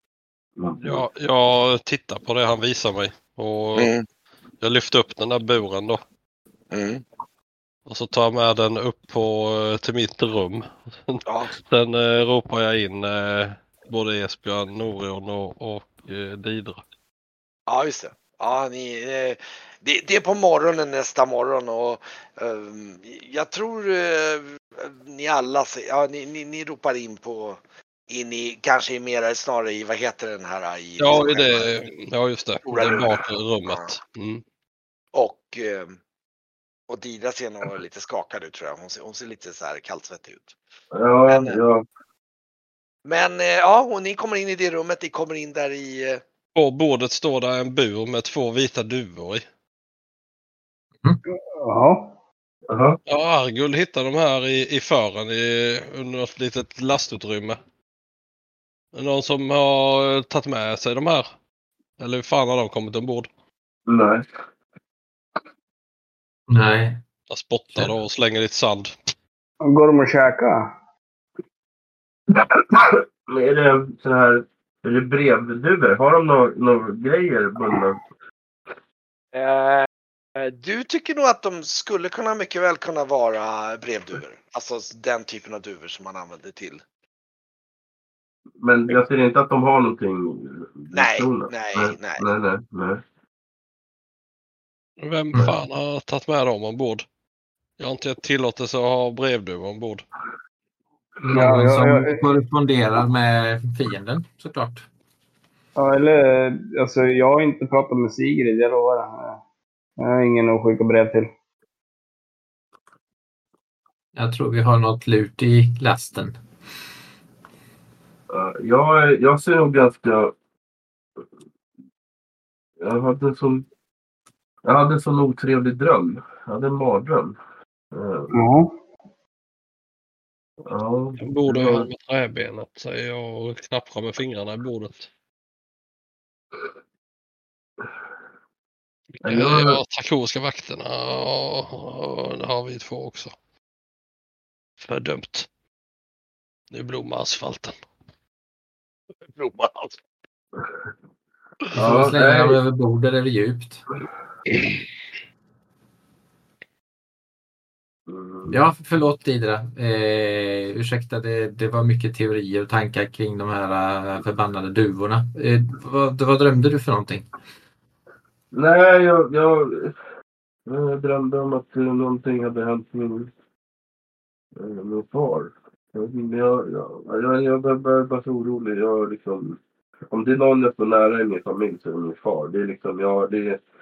Jag, jag tittar på det han visar mig och Mm. jag lyfter upp den där buren då. Mm. Och så tar jag med den upp på, eh, till mitt rum. Ja, Sen eh, ropar jag in eh, både Esbjörn, Norion och, och eh, Didra. ja just det. Ja, ni, eh, det, det är på morgonen nästa morgon och ehm, jag tror eh, ni alla, ja, ni, ni, ni ropar in på in i, kanske i mera snarare i, vad heter den här? I, Ja, i det, ja just det. Stora Det rummet. bakre rummet. Mm. Och, eh, och Dida ser nog lite skakad ut tror jag. Hon ser, hon ser lite så här kallsvettig ut. Ja, Men, ja, Men eh, ja, och ni kommer in i det rummet. Ni kommer in där i... eh, På bordet står där en bur med två vita duvor i. Ja. Jaha. Ja, Argul hittar de här i, i fören i, under ett litet lastutrymme. Någon som har tagit med sig de här? Eller hur fan har de kommit ombord? Nej. Nej. Jag spottar och slänger lite sand. Går de att käka? Är det så här, är det brevduvor? Har de några några grejer bundna? Eh, du tycker nog att de skulle kunna mycket väl kunna vara brevduvor. Alltså den typen av duvor som man använder till. Men jag ser inte att de har någonting Nej, nej, nej. nej. Nej, nej. Vem fan har tagit med dem ombord? Jag har inte gett tillåtelse att ha brevduvor ombord. Ja, Någon ja, som ja. korresponderar med fienden såklart. Ja, eller alltså jag har inte pratat med Sigrid, jag lovar. Jag har ingen att skicka brev till. Jag tror vi har något lut i lasten. Ja, jag, jag ser nog ganska... Jag hade en sån... Jag hade en sån otrevlig dröm. Jag hade en mardröm. Eh, Ja. Ja, Jag borde ha med träbenet, säger jag och knapprar med fingrarna i bordet. Ja, Jag trakoriska vakterna och det har vi två också. Fördömt. Nu blommar asfalten. Blommar alltså. Ja, slänga nej. dem över bordet eller djupt. Mm. Ja, förlåt Idra. Eh, ursäkta, det, det var mycket teorier och tankar kring de här eh, förbannade duvorna. Eh, vad, vad drömde du för någonting? Nej, jag, jag, jag drömde om att någonting hade hänt min, eh, min far. Jag, jag, jag, jag, börjar bara så orolig. Jag, liksom, om det är någon jag står nära i min familj så är det min far. Det är liksom, jag, det,